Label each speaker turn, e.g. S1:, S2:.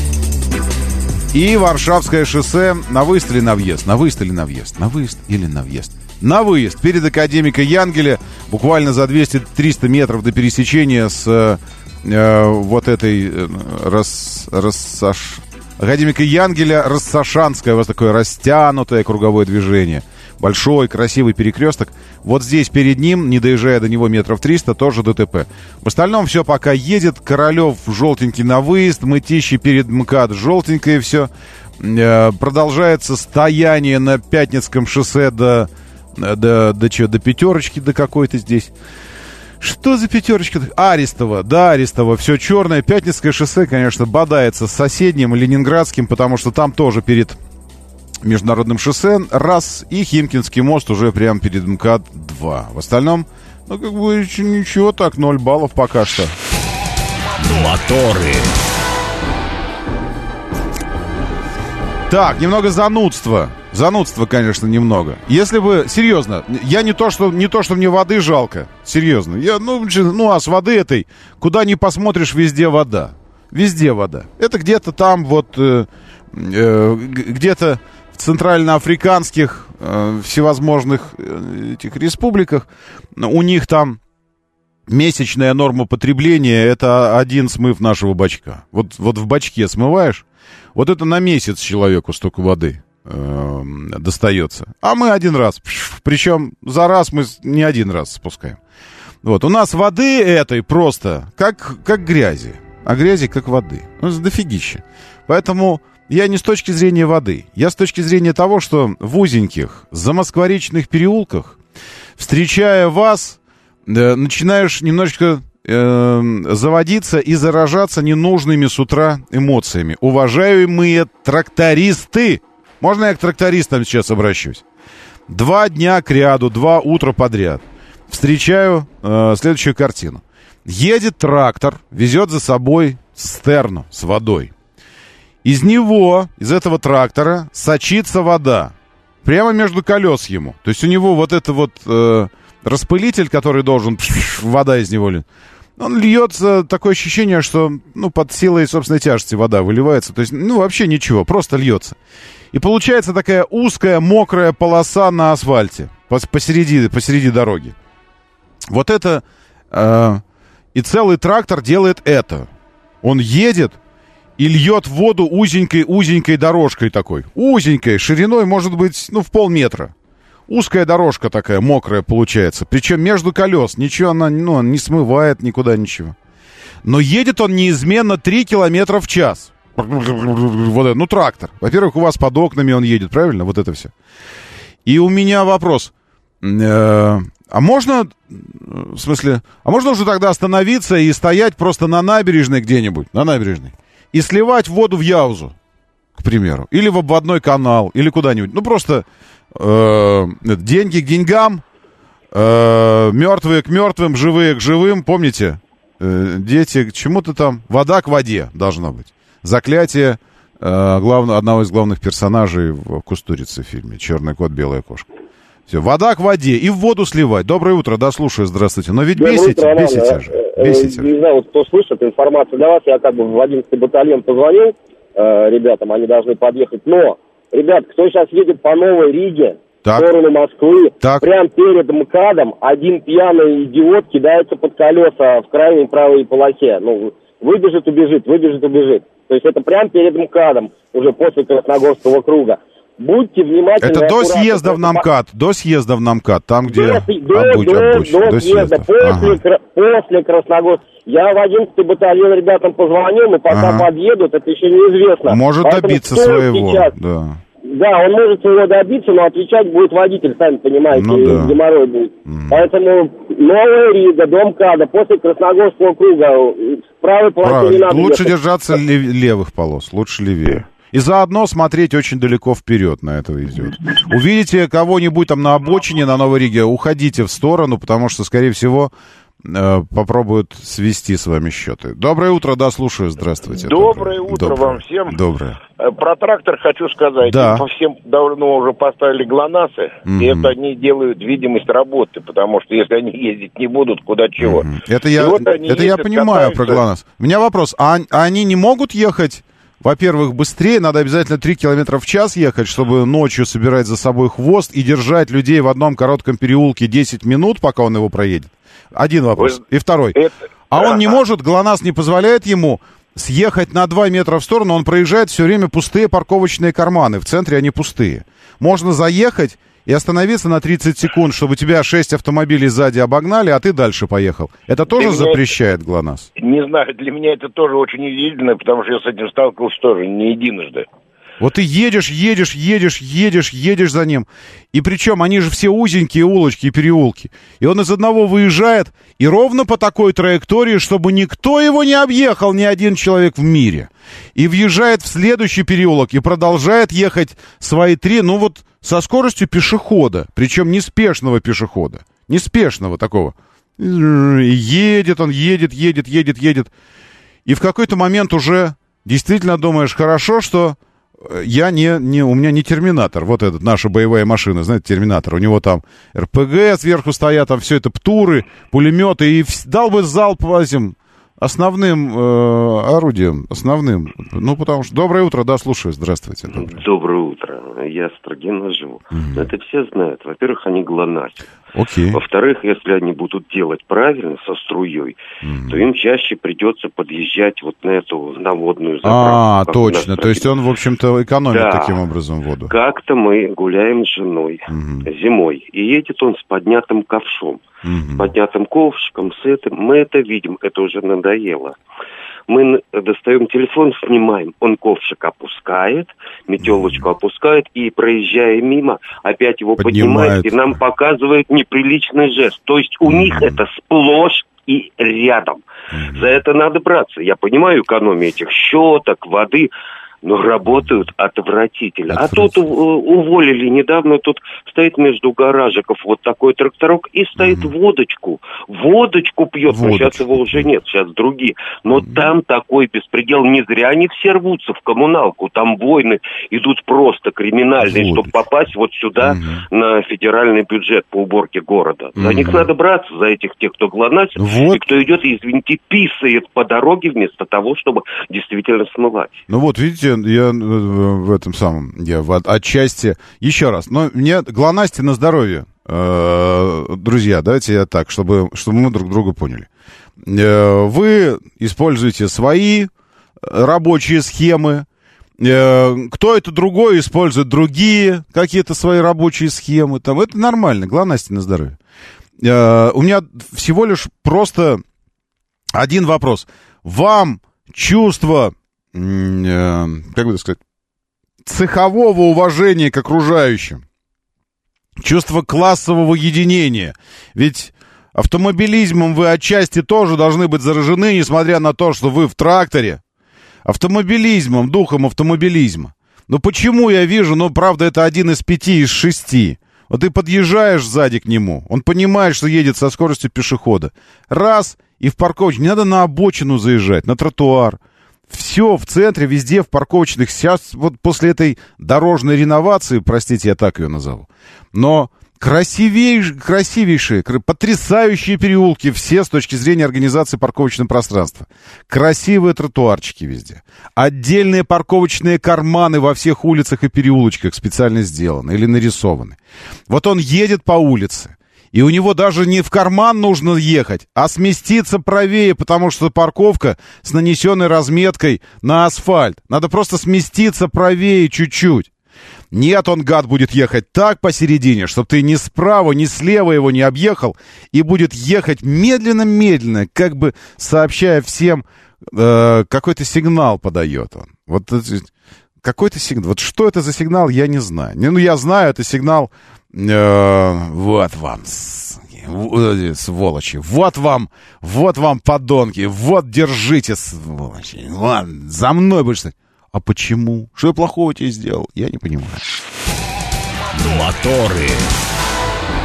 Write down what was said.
S1: И Варшавское шоссе на выезд или на въезд? На выезд или на въезд? На выезд или на въезд? На выезд. Перед Академика Янгеля, буквально за 200-300 метров до пересечения с э, вот этой э, рас, рассаш... Академика Янгеля Рассашанская, у вас такое растянутое круговое движение – большой, красивый перекресток. Вот здесь перед ним, не доезжая до него метров 300, тоже ДТП. В остальном все пока едет. Королев желтенький на выезд, мытищи перед МКАД желтенькое все. Э, продолжается стояние на Пятницком шоссе до, до, до, что, до пятерочки, до какой-то здесь. Что за пятерочка? Арестова, да, Арестова, все черное. Пятницкое шоссе, конечно, бодается с соседним Ленинградским, потому что там тоже перед международным шоссе, раз, и Химкинский мост уже прямо перед МКАД-2. В остальном, ну, как бы, ничего так, 0 баллов пока что.
S2: Моторы.
S1: Так, немного занудства. Занудства, конечно, немного. Если бы, серьезно, я не то, что, не то, что мне воды жалко. Серьезно. Я, ну, ну, а с воды этой, куда ни посмотришь, везде вода. Везде вода. Это где-то там вот, э, э, где-то центральноафриканских э, всевозможных э, этих республиках, у них там месячная норма потребления это один смыв нашего бачка. Вот, вот в бачке смываешь, вот это на месяц человеку столько воды э, достается. А мы один раз. Причем за раз мы не один раз спускаем. Вот, у нас воды этой просто как, как грязи. А грязи как воды. Ну, дофигища. Поэтому я не с точки зрения воды. Я с точки зрения того, что в узеньких, замоскворечных переулках, встречая вас, э, начинаешь немножечко э, заводиться и заражаться ненужными с утра эмоциями. Уважаемые трактористы! Можно я к трактористам сейчас обращусь? Два дня к ряду, два утра подряд. Встречаю э, следующую картину. Едет трактор, везет за собой стерну с водой. Из него, из этого трактора, сочится вода. Прямо между колес ему. То есть у него вот это вот э, распылитель, который должен... Вода из него... Он льется, такое ощущение, что, ну, под силой собственной тяжести вода выливается. То есть, ну, вообще ничего, просто льется. И получается такая узкая, мокрая полоса на асфальте посереди, посереди дороги. Вот это... Э, и целый трактор делает это. Он едет, и льет воду узенькой-узенькой дорожкой такой. Узенькой, шириной, может быть, ну, в полметра. Узкая дорожка такая, мокрая получается. Причем между колес. Ничего она ну, не смывает никуда ничего. Но едет он неизменно 3 километра в час. Вот, ну, трактор. Во-первых, у вас под окнами он едет, правильно? Вот это все. И у меня вопрос. Э, а можно, в смысле, а можно уже тогда остановиться и стоять просто на набережной где-нибудь? На набережной и сливать воду в Яузу, к примеру, или в обводной канал, или куда-нибудь. Ну, просто э, деньги к деньгам, э, мертвые к мертвым, живые к живым, помните? Э, дети к чему-то там, вода к воде должна быть. Заклятие э, главного, одного из главных персонажей в Кустурице фильме «Черный кот, белая кошка». Все, вода к воде и в воду сливать. Доброе утро, да, слушаю, здравствуйте. Но ведь Доброе бесите, утро, бесите же.
S3: Э, бесите. Не знаю, вот кто слышит, информацию для вас. Я как бы в 11 батальон позвонил э, ребятам, они должны подъехать. Но ребят, кто сейчас едет по Новой Риге, так. в сторону Москвы, так. прямо перед МКАДом один пьяный идиот кидается под колеса в крайней правой полосе. Ну, выбежит, убежит, выбежит, убежит. То есть это прямо перед МКАДом, уже после Красногорского круга. Будьте внимательны.
S1: Это до съезда в Намкат, до съезда в Намкат, там, где до,
S3: отбуч, до, отбуч, до, до съезда, после, ага. после Красногорска. Я в 11 батальон ребятам позвонил, и пока ага. подъедут, это еще неизвестно.
S1: Может Поэтому добиться своего,
S3: сейчас,
S1: да.
S3: Да, он может своего добиться, но отвечать будет водитель, сами понимаете, ну, да. геморрой будет. Mm. Поэтому Новая Рига, Дом Када, после Красногорского круга, в правой полосе не надо
S1: Лучше ехать. держаться левых полос, лучше левее. И заодно смотреть очень далеко вперед на это идет. Увидите кого-нибудь там на обочине на Новой Риге, уходите в сторону, потому что, скорее всего, Э, попробуют свести с вами счеты. Доброе утро, да, слушаю, здравствуйте.
S4: Доброе, Доброе утро Доброе. вам всем.
S1: Доброе.
S4: Э, про трактор хочу сказать.
S1: Да.
S4: По всем давно уже поставили ГЛОНАССы, mm и это они делают видимость работы, потому что если они ездить не будут, куда чего.
S1: mm Это я, вот это я понимаю катаются. про ГЛОНАСС. У меня вопрос, а, а они не могут ехать во-первых, быстрее, надо обязательно 3 километра в час ехать, чтобы ночью собирать за собой хвост и держать людей в одном коротком переулке 10 минут, пока он его проедет. Один вопрос. Вы... И второй. Это... А он не может, ГЛОНАСС не позволяет ему съехать на 2 метра в сторону, он проезжает все время пустые парковочные карманы. В центре они пустые. Можно заехать и остановиться на 30 секунд, чтобы тебя 6 автомобилей сзади обогнали, а ты дальше поехал. Это тоже для запрещает это, ГЛОНАСС?
S4: Не знаю, для меня это тоже очень удивительно, потому что я с этим сталкивался тоже не единожды.
S1: Вот ты едешь, едешь, едешь, едешь, едешь за ним. И причем они же все узенькие улочки и переулки. И он из одного выезжает, и ровно по такой траектории, чтобы никто его не объехал, ни один человек в мире. И въезжает в следующий переулок и продолжает ехать свои три, ну вот со скоростью пешехода. Причем неспешного пешехода. Неспешного такого. Едет он, едет, едет, едет, едет. И в какой-то момент уже действительно думаешь, хорошо, что я не, не, у меня не терминатор, вот этот, наша боевая машина, знаете, терминатор. У него там РПГ сверху стоят, там все это птуры, пулеметы, и дал бы залп этим основным э, орудием, основным. Ну, потому что... Доброе утро, да, слушаю, здравствуйте.
S5: Доброе, доброе утро, я с Строгина живу. Угу. Это все знают. Во-первых, они глонасят.
S1: Окей.
S5: Во-вторых, если они будут делать правильно со струей, mm. то им чаще придется подъезжать вот на эту наводную
S1: заправку. А, точно. То есть он, в общем-то, экономит да. таким образом воду.
S5: Как-то мы гуляем с женой mm. зимой, и едет он с поднятым ковшом, mm. с поднятым ковшиком, с этим. Мы это видим, это уже надоело мы достаем телефон, снимаем, он ковшик опускает, метелочку опускает, и, проезжая мимо, опять его поднимает, поднимает и нам показывает неприличный жест. То есть у mm-hmm. них это сплошь и рядом. Mm-hmm. За это надо браться. Я понимаю экономию этих щеток, воды, но работают отвратительно. А тут уволили недавно, тут стоит между гаражиков вот такой тракторок и стоит угу. водочку. Водочку пьет, водочку. но сейчас его уже нет, сейчас другие. Но угу. там такой беспредел, не зря они все рвутся в коммуналку, там войны идут просто криминальные, Водочку. чтобы попасть вот сюда угу. на федеральный бюджет по уборке города. За угу. них надо браться, за этих тех, кто глонасит, вот. и кто идет, извините, писает по дороге вместо того, чтобы действительно смывать.
S1: Ну вот, видите, я, э, в этом самом, я в, отчасти... Еще раз, но мне глонасти на здоровье, э, друзья, давайте я так, чтобы, чтобы мы друг друга поняли. Э, вы используете свои рабочие схемы, кто это другой использует другие какие-то свои рабочие схемы, там, это нормально, глонасти на здоровье. У меня всего лишь просто один вопрос. Вам чувство как бы сказать, цехового уважения к окружающим, чувство классового единения. Ведь автомобилизмом вы отчасти тоже должны быть заражены, несмотря на то, что вы в тракторе. Автомобилизмом, духом автомобилизма. Но почему я вижу, ну, правда, это один из пяти, из шести. Вот ты подъезжаешь сзади к нему, он понимает, что едет со скоростью пешехода. Раз, и в парковочку. Не надо на обочину заезжать, на тротуар все в центре, везде, в парковочных. Сейчас вот после этой дорожной реновации, простите, я так ее назову, но Красивейшие, красивейшие, потрясающие переулки, все с точки зрения организации парковочного пространства. Красивые тротуарчики везде. Отдельные парковочные карманы во всех улицах и переулочках специально сделаны или нарисованы. Вот он едет по улице, и у него даже не в карман нужно ехать, а сместиться правее, потому что парковка с нанесенной разметкой на асфальт. Надо просто сместиться правее чуть-чуть. Нет, он, гад, будет ехать так посередине, чтобы ты ни справа, ни слева его не объехал, и будет ехать медленно-медленно, как бы сообщая всем, э, какой-то сигнал подает он. Вот какой-то сигнал. Вот что это за сигнал, я не знаю. Ну, я знаю, это сигнал... Э, вот вам, э, сволочи. Вот вам, вот вам, подонки. Вот, держите, сволочи. Вот, за мной будешь... А почему? Что я плохого тебе сделал? Я не понимаю.
S2: Моторы.